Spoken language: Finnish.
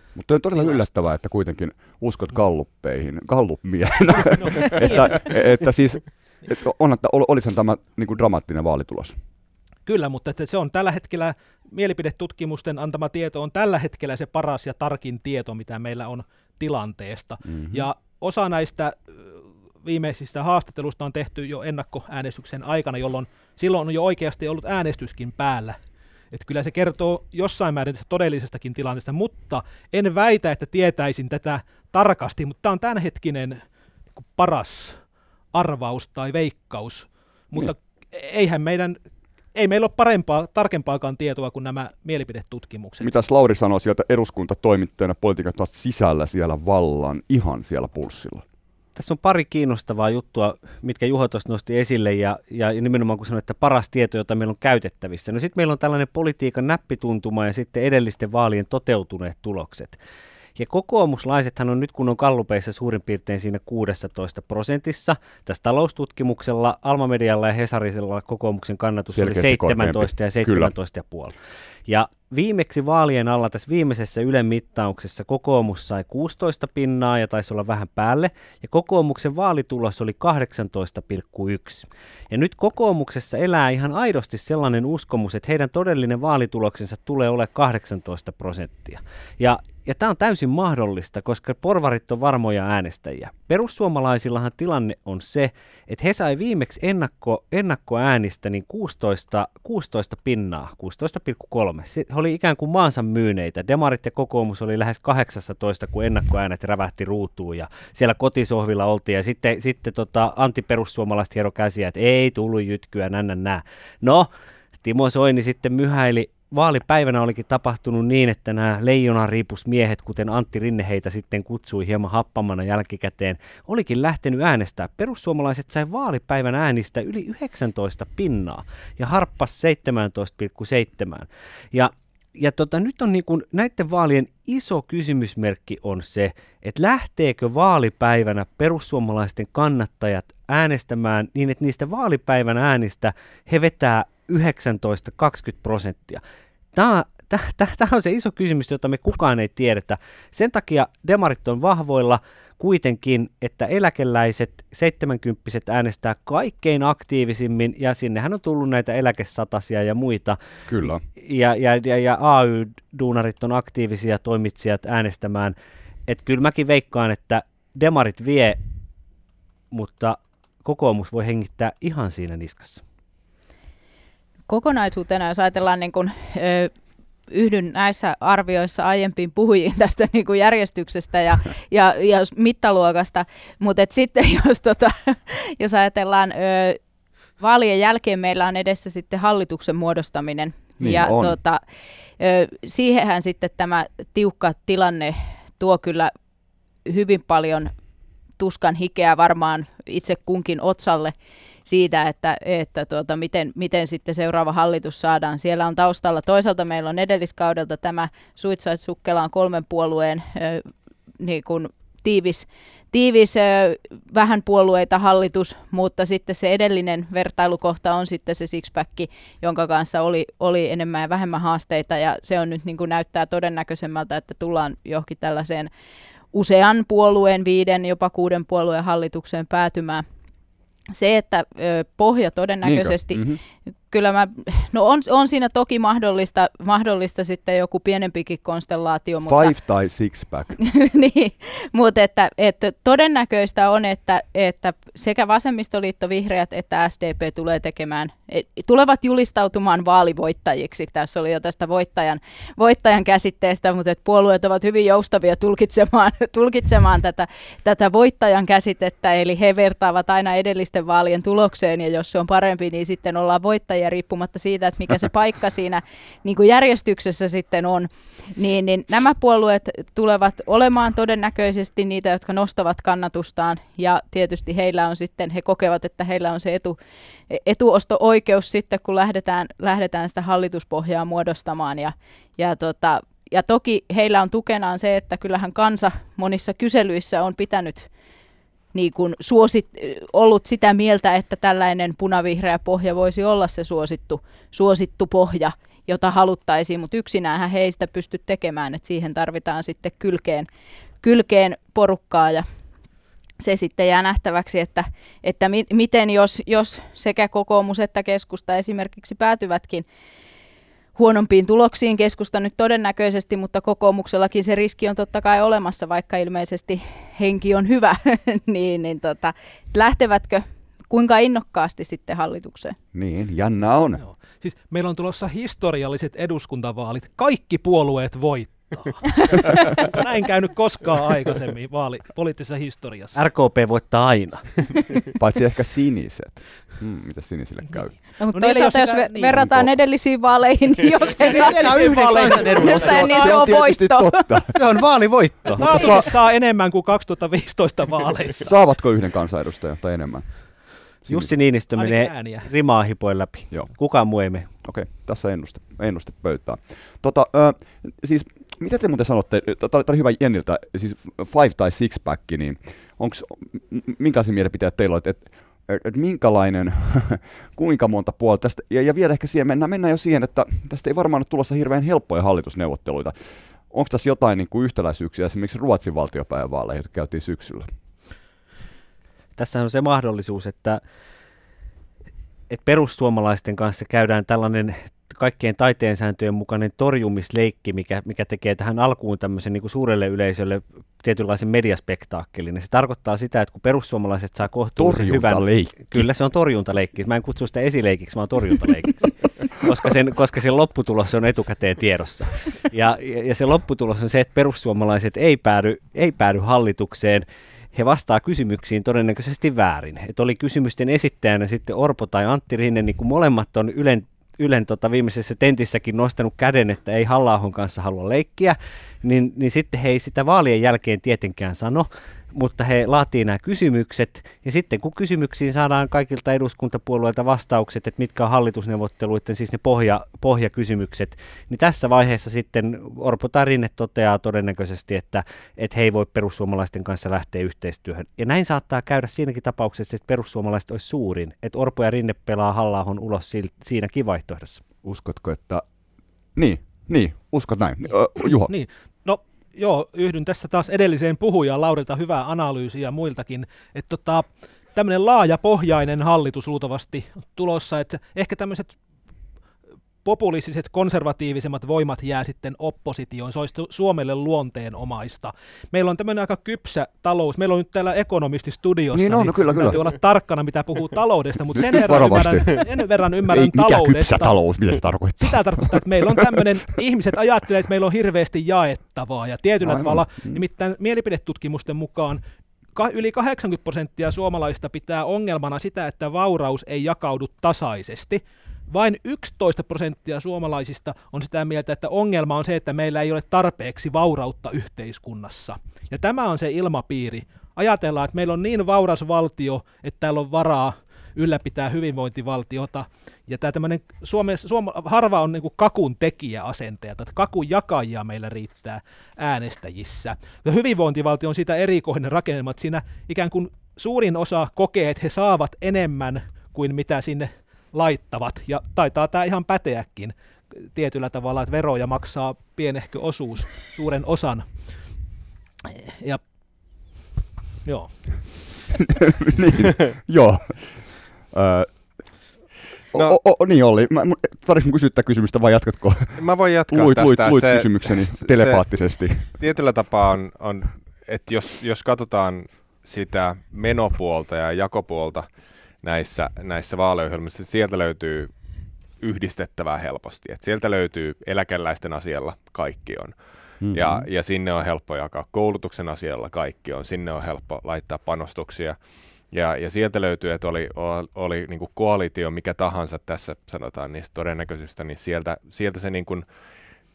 mutta on todella yllättävää, että kuitenkin uskot galluppeihin, galluppmiehenä, no, että, että siis että on, että olisi tämä niin kuin dramaattinen vaalitulos. Kyllä, mutta että se on tällä hetkellä, mielipidetutkimusten antama tieto on tällä hetkellä se paras ja tarkin tieto, mitä meillä on tilanteesta. Mm-hmm. Ja osa näistä viimeisistä haastattelusta on tehty jo ennakkoäänestyksen aikana, jolloin silloin on jo oikeasti ollut äänestyskin päällä. Että kyllä se kertoo jossain määrin tästä todellisestakin tilanteesta, mutta en väitä, että tietäisin tätä tarkasti, mutta tämä on tämänhetkinen niin paras arvaus tai veikkaus. Mutta niin. eihän meidän ei meillä ole parempaa, tarkempaakaan tietoa kuin nämä mielipidetutkimukset. Mitäs Lauri sanoi sieltä eduskuntatoimittajana politiikan sisällä siellä vallan, ihan siellä pulssilla? Tässä on pari kiinnostavaa juttua, mitkä Juho tuossa nosti esille, ja, ja nimenomaan kun sanoit, että paras tieto, jota meillä on käytettävissä. No sitten meillä on tällainen politiikan näppituntuma ja sitten edellisten vaalien toteutuneet tulokset. Ja kokoomuslaisethan on nyt, kun on kallupeissa suurin piirtein siinä 16 prosentissa, tässä taloustutkimuksella, Alma-medialla ja Hesarisella kokoomuksen kannatus Selkeästi oli 17 korkeampi. ja 17,5. Ja viimeksi vaalien alla tässä viimeisessä Ylen mittauksessa kokoomus sai 16 pinnaa ja taisi olla vähän päälle, ja kokoomuksen vaalitulos oli 18,1. Ja nyt kokoomuksessa elää ihan aidosti sellainen uskomus, että heidän todellinen vaalituloksensa tulee ole 18 prosenttia. Ja ja tämä on täysin mahdollista, koska porvarit on varmoja äänestäjiä. Perussuomalaisillahan tilanne on se, että he sai viimeksi ennakko, ennakkoäänistä niin 16, 16 pinnaa, 16,3. Se oli ikään kuin maansa myyneitä. Demarit ja kokoomus oli lähes 18, kun ennakkoäänet rävähti ruutuun ja siellä kotisohvilla oltiin. Ja sitten, sitten tota, antiperussuomalaiset hiero käsiä, että ei tullut jytkyä, nännä nää. No, Timo Soini sitten myhäili vaalipäivänä olikin tapahtunut niin, että nämä leijonariipusmiehet, kuten Antti Rinne heitä sitten kutsui hieman happamana jälkikäteen, olikin lähtenyt äänestää. Perussuomalaiset sai vaalipäivän äänistä yli 19 pinnaa ja harppas 17,7. Ja ja tota, nyt on niin kuin, näiden vaalien iso kysymysmerkki on se, että lähteekö vaalipäivänä perussuomalaisten kannattajat äänestämään niin, että niistä vaalipäivän äänistä he vetää 19-20 prosenttia. Tämä, tämä on se iso kysymys, jota me kukaan ei tiedetä. Sen takia demarit on vahvoilla kuitenkin, että eläkeläiset 70 äänestää kaikkein aktiivisimmin, ja sinnehän on tullut näitä eläkesatasia ja muita. Kyllä. Ja, ja, ja, ja AY-duunarit on aktiivisia toimitsijat äänestämään. Että kyllä mäkin veikkaan, että demarit vie, mutta kokoomus voi hengittää ihan siinä niskassa kokonaisuutena, jos ajatellaan niin kuin, ö, yhdyn näissä arvioissa aiempiin puhujiin tästä niin kuin järjestyksestä ja, ja, ja mittaluokasta, mutta sitten jos, tota, jos ajatellaan ö, vaalien jälkeen meillä on edessä sitten hallituksen muodostaminen niin ja on. Tota, ö, siihenhän sitten tämä tiukka tilanne tuo kyllä hyvin paljon tuskan hikeä varmaan itse kunkin otsalle siitä, että, että tuota, miten, miten sitten seuraava hallitus saadaan. Siellä on taustalla, toisaalta meillä on edelliskaudelta tämä Suitsait Sukkelaan kolmen puolueen niin kuin tiivis, tiivis vähän puolueita hallitus, mutta sitten se edellinen vertailukohta on sitten se sixpack, jonka kanssa oli, oli enemmän ja vähemmän haasteita ja se on nyt niin kuin näyttää todennäköisemmältä, että tullaan johonkin tällaiseen usean puolueen, viiden, jopa kuuden puolueen hallitukseen päätymään. Se, että pohja todennäköisesti, Niinkö? Mhm. Kyllä mä, no on, on siinä toki mahdollista, mahdollista sitten joku pienempikin konstellaatio, mutta Five tai six pack. niin, mutta että, että todennäköistä on, että, että sekä vasemmistoliitto, vihreät että SDP tulee tekemään, e, tulevat julistautumaan vaalivoittajiksi. Tässä oli jo tästä voittajan, voittajan käsitteestä, mutta että puolueet ovat hyvin joustavia tulkitsemaan, tulkitsemaan tätä, tätä voittajan käsitettä, eli he vertaavat aina edellisten vaalien tulokseen, ja jos se on parempi, niin sitten ollaan voittajia riippumatta siitä, että mikä se paikka siinä niin kuin järjestyksessä sitten on. Niin, niin nämä puolueet tulevat olemaan todennäköisesti niitä, jotka nostavat kannatustaan ja tietysti heillä on sitten, he kokevat, että heillä on se etu, etuosto-oikeus sitten, kun lähdetään, lähdetään sitä hallituspohjaa muodostamaan ja, ja tota, ja toki heillä on tukenaan se, että kyllähän kansa monissa kyselyissä on pitänyt niin kuin suosit, ollut sitä mieltä, että tällainen punavihreä pohja voisi olla se suosittu, suosittu pohja, jota haluttaisiin, mutta yksinään he ei sitä pysty tekemään, että siihen tarvitaan sitten kylkeen, kylkeen porukkaa ja se sitten jää nähtäväksi, että, että mi, miten jos, jos sekä kokoomus että keskusta esimerkiksi päätyvätkin huonompiin tuloksiin keskusta nyt todennäköisesti, mutta kokoomuksellakin se riski on totta kai olemassa, vaikka ilmeisesti henki on hyvä, niin, niin tota, lähtevätkö kuinka innokkaasti sitten hallitukseen? Niin, jännä on. Joo. Siis meillä on tulossa historialliset eduskuntavaalit. Kaikki puolueet voittaa. Onko näin käynyt koskaan aikaisemmin vaali, poliittisessa historiassa? RKP voittaa aina. Paitsi ehkä siniset. Hmm, mitä sinisille käy? No, mutta No toisaalta jos sitä- niin, verrataan onko- edellisiin vaaleihin, niin jos he saa Edellisiin vaaleihin kansanedustajan, niin se on voitto. totta. Se on vaalivoitto. Naapuri saa enemmän kuin 2015 vaaleissa. Saavatko yhden kansanedustajan tai enemmän? Jussi Niinistö Ainakin menee ääniä. rimaa hipoin läpi. Joo. Kukaan muu ei mene. Okei, tässä ennuste, ennuste pöytään. Tota, ö, siis, mitä te muuten sanotte, tämä oli hyvä Jenniltä, siis five tai six pack, niin onks, m- minkälaisia mielipiteitä teillä on, että et, et minkälainen, kuinka monta puolta tästä, ja, ja vielä ehkä siihen mennään, mennään jo siihen, että tästä ei varmaan ole tulossa hirveän helppoja hallitusneuvotteluita. Onko tässä jotain niin kuin yhtäläisyyksiä esimerkiksi Ruotsin valtiopäivävaaleihin, jotka käytiin syksyllä? Tässä on se mahdollisuus, että, että perussuomalaisten kanssa käydään tällainen kaikkien taiteen sääntöjen mukainen torjumisleikki, mikä, mikä tekee tähän alkuun tämmöisen niin kuin suurelle yleisölle tietynlaisen mediaspektaakkelin. Ja se tarkoittaa sitä, että kun perussuomalaiset saa kohtuullisen hyvän... Kyllä se on torjuntaleikki. Mä en kutsu sitä esileikiksi, vaan torjuntaleikiksi, koska sen, koska sen lopputulos on etukäteen tiedossa. Ja, ja, ja se lopputulos on se, että perussuomalaiset ei päädy, ei päädy hallitukseen. He vastaa kysymyksiin todennäköisesti väärin. Et oli kysymysten esittäjänä sitten Orpo tai Antti Rinne, niin kuin molemmat on Ylen Ylen tota, viimeisessä tentissäkin nostanut käden, että ei halla kanssa halua leikkiä, niin, niin sitten he ei sitä vaalien jälkeen tietenkään sano, mutta he laatii nämä kysymykset, ja sitten kun kysymyksiin saadaan kaikilta eduskuntapuolueilta vastaukset, että mitkä on hallitusneuvotteluiden, siis ne pohja, pohjakysymykset, niin tässä vaiheessa sitten Orpo tai Rinne toteaa todennäköisesti, että, että he ei voi perussuomalaisten kanssa lähteä yhteistyöhön. Ja näin saattaa käydä siinäkin tapauksessa, että perussuomalaiset olisi suurin, että Orpo ja Rinne pelaa halla ulos siinäkin vaihtoehdossa. Uskotko, että... Niin, niin, uskot näin. Ö, Juho, Niin, joo, yhdyn tässä taas edelliseen puhujaan Laurilta hyvää analyysiä muiltakin, että tota, tämmöinen laajapohjainen hallitus luultavasti tulossa, että ehkä tämmöiset populistiset, konservatiivisemmat voimat jää sitten oppositioon. Se olisi Suomelle luonteenomaista. Meillä on tämmöinen aika kypsä talous. Meillä on nyt täällä ekonomisti studiossa. Niin on, no kyllä, kyllä. Täytyy olla tarkkana, mitä puhuu taloudesta, mutta sen verran ymmärrän, sen verran ymmärrän ei, mikä taloudesta. kypsä talous, mitä se tarkoittaa? Sitä tarkoittaa, että meillä on tämmöinen, ihmiset ajattelee, että meillä on hirveästi jaettavaa ja tietyllä Aivan. tavalla, Mm. nimittäin mielipidetutkimusten mukaan ka- yli 80 prosenttia suomalaista pitää ongelmana sitä, että vauraus ei jakaudu tasaisesti. Vain 11 prosenttia suomalaisista on sitä mieltä, että ongelma on se, että meillä ei ole tarpeeksi vaurautta yhteiskunnassa. Ja tämä on se ilmapiiri. Ajatellaan, että meillä on niin vauras valtio, että täällä on varaa ylläpitää hyvinvointivaltiota. Ja tämä tämmöinen Suome, Suome, harva on niin kakun tekijäasenteelta, että kakun jakajia meillä riittää äänestäjissä. Ja hyvinvointivaltio on sitä erikoinen rakennelma, että siinä ikään kuin suurin osa kokee, että he saavat enemmän kuin mitä sinne laittavat, ja taitaa tämä ihan päteäkin tietyllä tavalla, että veroja maksaa pienehkö osuus suuren osan. Ja joo. niin, joo. Öö, No, o, o, niin oli. Mä, tarvitsin kysyä tätä kysymystä vai jatkatko? Mä voin jatkaa luit, tästä. Luit, luit se, kysymykseni se, telepaattisesti. Se, tietyllä tapaa on, on että jos, jos katsotaan sitä menopuolta ja jakopuolta näissä, näissä vaaliohjelmissa, sieltä löytyy yhdistettävää helposti. Et sieltä löytyy eläkeläisten asialla kaikki on. Mm-hmm. Ja, ja sinne on helppo jakaa koulutuksen asialla kaikki on. Sinne on helppo laittaa panostuksia. Ja, ja sieltä löytyy, että oli, oli, oli niin kuin koalitio mikä tahansa tässä, sanotaan niistä todennäköisistä, niin sieltä, sieltä se niin kuin